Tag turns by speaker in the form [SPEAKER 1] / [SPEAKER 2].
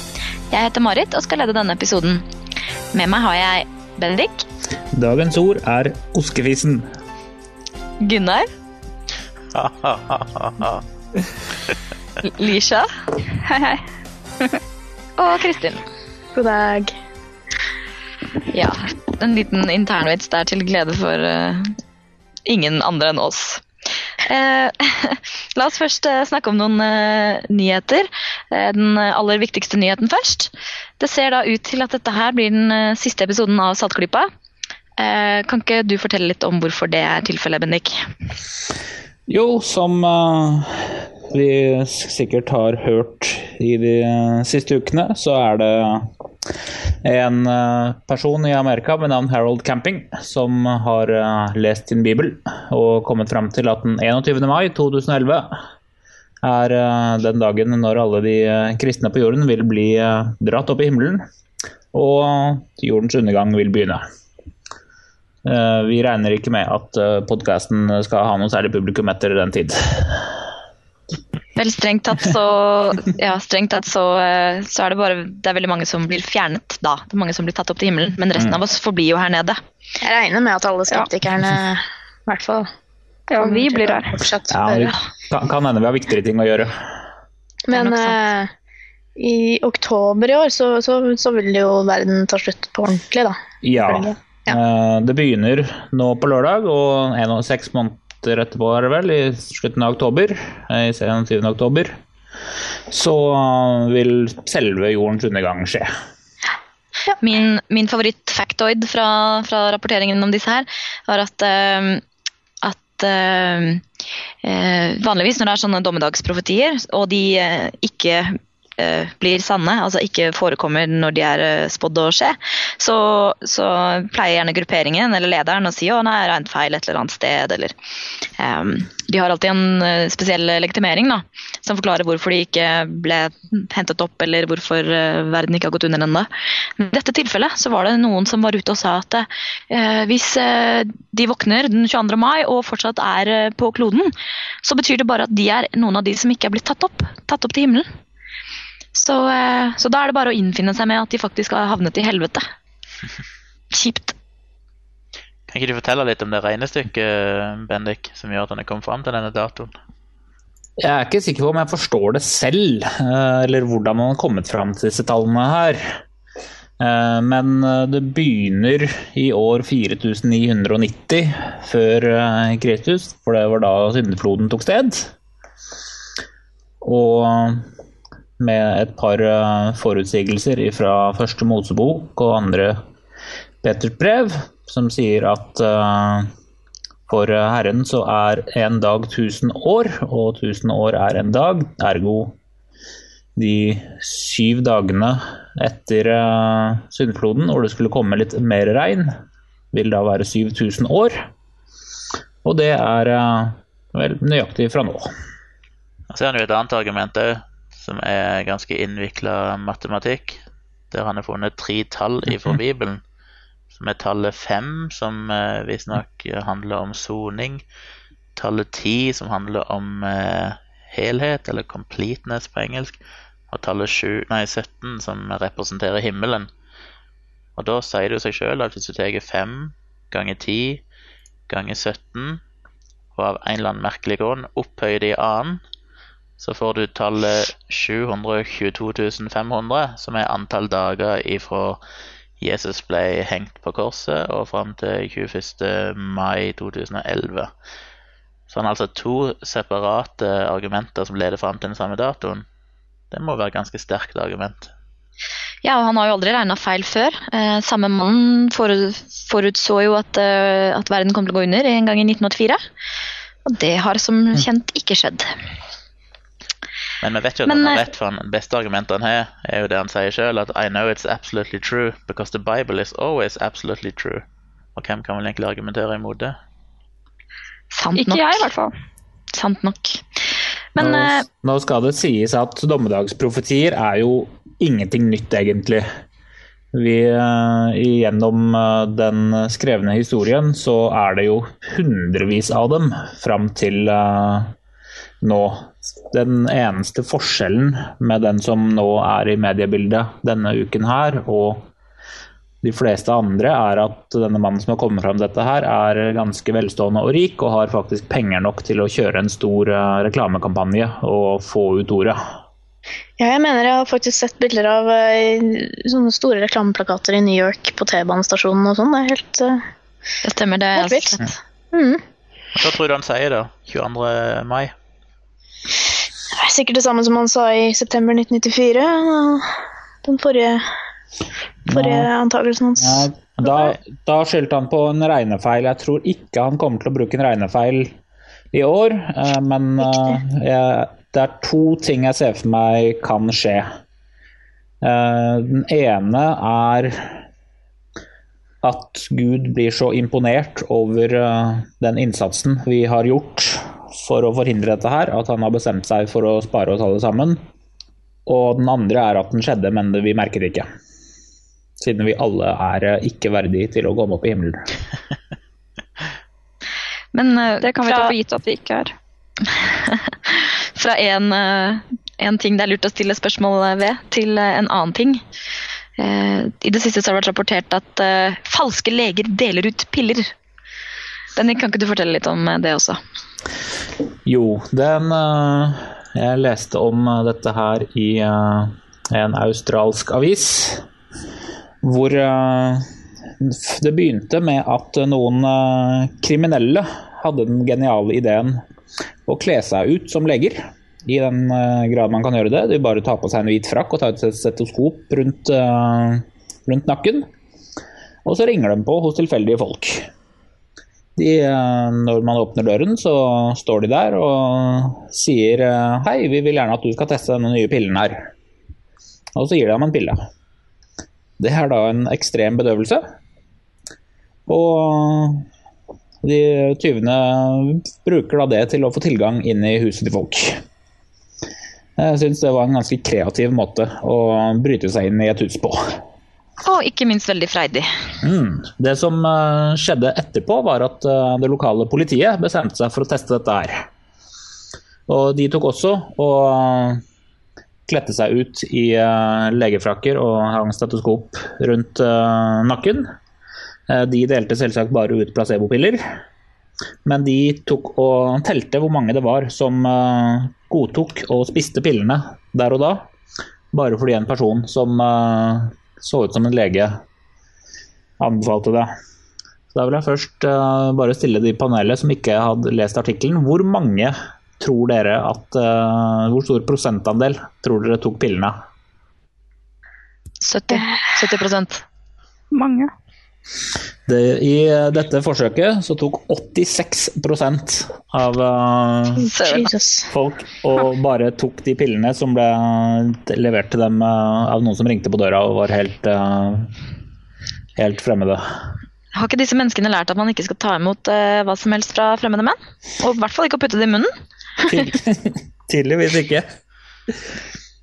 [SPEAKER 1] Jeg heter Marit og skal lede denne episoden. Med meg har jeg Bendik.
[SPEAKER 2] Dagens ord er oskefisen.
[SPEAKER 1] Gunnar. Lisha.
[SPEAKER 3] Hei, hei.
[SPEAKER 1] Og Kristin.
[SPEAKER 3] God dag.
[SPEAKER 1] Ja, en liten internvits der til glede for eh, ingen andre enn oss. Eh, la oss først eh, snakke om noen eh, nyheter. Eh, den aller viktigste nyheten først. Det ser da ut til at dette her blir den eh, siste episoden av Saltklypa. Kan ikke du fortelle litt om hvorfor det er tilfellet, Bendik?
[SPEAKER 2] Jo, som eh, vi sikkert har hørt i de siste ukene, så er det en eh, person i Amerika med navn Harold Camping som har eh, lest sin bibel og kommet fram til at den 21. mai 2011 er eh, den dagen når alle de kristne på jorden vil bli dratt opp i himmelen, og jordens undergang vil begynne. Vi regner ikke med at podkasten skal ha noe særlig publikum etter den tid.
[SPEAKER 1] Vel, strengt tatt så, ja, strengt tatt så, eh, så er det bare det er veldig mange som blir fjernet da. Det er mange som blir tatt opp til himmelen, men resten av oss forblir jo her nede.
[SPEAKER 3] Jeg regner med at alle skeptikerne i hvert fall
[SPEAKER 4] Ja, vi blir her.
[SPEAKER 3] Fortsatt
[SPEAKER 2] Ja, vi, kan, kan hende vi har viktigere ting å gjøre.
[SPEAKER 3] Men eh, i oktober i år så, så, så vil jo verden ta slutt på ordentlig, da.
[SPEAKER 2] Ja.
[SPEAKER 3] Ja.
[SPEAKER 2] Eh, Det begynner nå på lørdag, og en og seks måneder etterpå er det vel, i slutten av oktober, i serien 7. oktober, så eh, vil selve jordens undergang skje.
[SPEAKER 1] Min, min favoritt-factoid fra, fra rapporteringen om disse her, var at, eh, at eh, eh, vanligvis når det er sånne dommedagsprofetier, og de eh, ikke eh, blir sanne, altså ikke forekommer når de er eh, spådd å skje, så, så pleier gjerne grupperingen eller lederen å si å nei, regnfeil et eller annet sted, eller um, De har alltid en eh, spesiell legitimering da, som forklarer hvorfor de ikke ble hentet opp, eller hvorfor eh, verden ikke har gått under ennå. I dette tilfellet så var det noen som var ute og sa at uh, hvis uh, de våkner den 22. mai og fortsatt er eh, på kloden, så betyr det bare at de er noen av de som ikke er blitt tatt opp, tatt opp til himmelen. Så, eh, så da er det bare å innfinne seg med at de faktisk har havnet i helvete. Kjipt.
[SPEAKER 5] Kan ikke du fortelle litt om det regnestykket, Bendik, som gjør at han er kommet fram til denne datoen?
[SPEAKER 2] Jeg er ikke sikker på om jeg forstår det selv, eh, eller hvordan man har kommet fram til disse tallene her. Eh, Men det begynner i år 4990 før Kristus, for det var da syndefloden tok sted. Og med et par eh, forutsigelser fra første Mosebok og andre Petters brev, som sier at eh, for Herren så er en dag tusen år, og tusen år er en dag. Ergo de syv dagene etter syndfloden, hvor det skulle komme litt mer regn, vil da være 7000 år. Og det er eh, vel nøyaktig fra nå.
[SPEAKER 5] Så er det jo et annet argument òg, som er ganske innvikla matematikk. Der han har funnet tre tall fra Bibelen, som er tallet fem, som eh, visstnok handler om soning. Tallet ti, som handler om eh, helhet, eller completeness på engelsk. Og tallet 7, nei, 17, som representerer himmelen. Og da sier det jo seg sjøl at hvis du tar 5 ganger 10 ganger 17, og av en eller annen merkelig grunn opphøyer det i annen, så får du tallet 722 500, som er antall dager ifra Jesus ble hengt på korset og fram til 21. mai 2011. Så han har altså to separate argumenter som leder fram til den samme datoen. Det må være et ganske sterkt argument.
[SPEAKER 1] Ja, og han har jo aldri regna feil før. Eh, samme mann forutså jo at, eh, at verden kom til å gå under en gang i 1984. Og det har som kjent ikke skjedd.
[SPEAKER 5] Men vi vet jo at
[SPEAKER 1] Men,
[SPEAKER 5] han har
[SPEAKER 1] eh,
[SPEAKER 5] rett, for han beste argumentet han har, er jo det han sier sjøl, at I know it's absolutely true, because the Bible is always absolutely true. Og hvem kan vel egentlig argumentere imot det?
[SPEAKER 1] Sant
[SPEAKER 4] Ikke jeg, i hvert fall.
[SPEAKER 1] Sant nok. Men
[SPEAKER 2] nå,
[SPEAKER 1] eh,
[SPEAKER 2] nå skal det sies at dommedagsprofetier er jo ingenting nytt, egentlig. vi, eh, gjennom den skrevne historien så er det jo hundrevis av dem fram til nå. Den eneste forskjellen med den som nå er i mediebildet denne uken her, og de fleste andre, er at denne mannen som har kommet fram dette her, er ganske velstående og rik, og har faktisk penger nok til å kjøre en stor eh, reklamekampanje og få ut ordet.
[SPEAKER 3] Ja, jeg mener jeg har faktisk sett bilder av eh, sånne store reklameplakater i New York på T-banestasjonen og sånn. Det er helt uh,
[SPEAKER 1] Det stemmer, det
[SPEAKER 3] Helt vilt. mm.
[SPEAKER 5] Hva tror du han sier da? 22. mai?
[SPEAKER 3] Er sikkert det samme som han sa i september 1994. Den forrige, forrige antakelsen hans.
[SPEAKER 2] Nei. da, da skyldte han på en regnefeil. Jeg tror ikke han kommer til å bruke en regnefeil i år, eh, men eh, jeg, det er to ting jeg ser for meg kan skje. Eh, Den ene er at Gud blir så imponert over den innsatsen vi har gjort for å forhindre dette her, at han har bestemt seg for å spare oss alle sammen. Og den andre er at den skjedde, men vi merker det ikke. Siden vi alle er eh, ikke verdige til å komme opp i himmelen.
[SPEAKER 1] Men eh,
[SPEAKER 4] Det kan vi ta for gitt at vi ikke er.
[SPEAKER 1] fra en, eh, en ting det er lurt å stille spørsmål ved, til en annen ting. Eh, I det siste så har det vært rapportert at falske leger deler ut piller. Benny, kan ikke du fortelle litt om det også?
[SPEAKER 2] Jo, den eh, Jeg leste om eh, dette her i eh, en australsk avis. Hvor det begynte med at noen kriminelle hadde den geniale ideen å kle seg ut som leger. I den grad man kan gjøre det. De bare tar på seg en hvit frakk og tar et stetoskop rundt, rundt nakken. Og så ringer de på hos tilfeldige folk. De, eh, når man åpner døren, så står de der og sier eh, Hei, vi vil gjerne at du skal teste denne nye pillen her. Og så gir de ham en pille. Det er da en ekstrem bedøvelse. Og de tyvene bruker da det til å få tilgang inn i huset til folk. Jeg syns det var en ganske kreativ måte å bryte seg inn i et hus på.
[SPEAKER 1] Og ikke minst veldig freidig.
[SPEAKER 2] Mm. Det som eh, skjedde etterpå, var at eh, det lokale politiet bestemte seg for å teste dette her. Og de tok også og eh, kledde seg ut i legefrakker og hang stetoskop rundt nakken. De delte selvsagt bare ut placebopiller. Men de tok og telte hvor mange det var som godtok og spiste pillene der og da. Bare fordi en person som så ut som en lege, anbefalte det. Så da vil jeg først uh, bare stille de i panelet som ikke hadde lest artikkelen. Hvor mange tror dere at uh, Hvor stor prosentandel tror dere tok pillene?
[SPEAKER 1] 70, 70%
[SPEAKER 4] Mange.
[SPEAKER 2] Det, I eh, dette forsøket så tok 86 av
[SPEAKER 1] uh,
[SPEAKER 3] Jesus.
[SPEAKER 2] folk og bare tok de pillene som ble levert til dem uh, av noen som ringte på døra og var helt, uh, helt fremmede.
[SPEAKER 1] Har ikke disse menneskene lært at man ikke skal ta imot eh, hva som helst fra fremmede menn? Og i hvert fall ikke å putte det i munnen?
[SPEAKER 2] Ty- Tydeligvis ikke.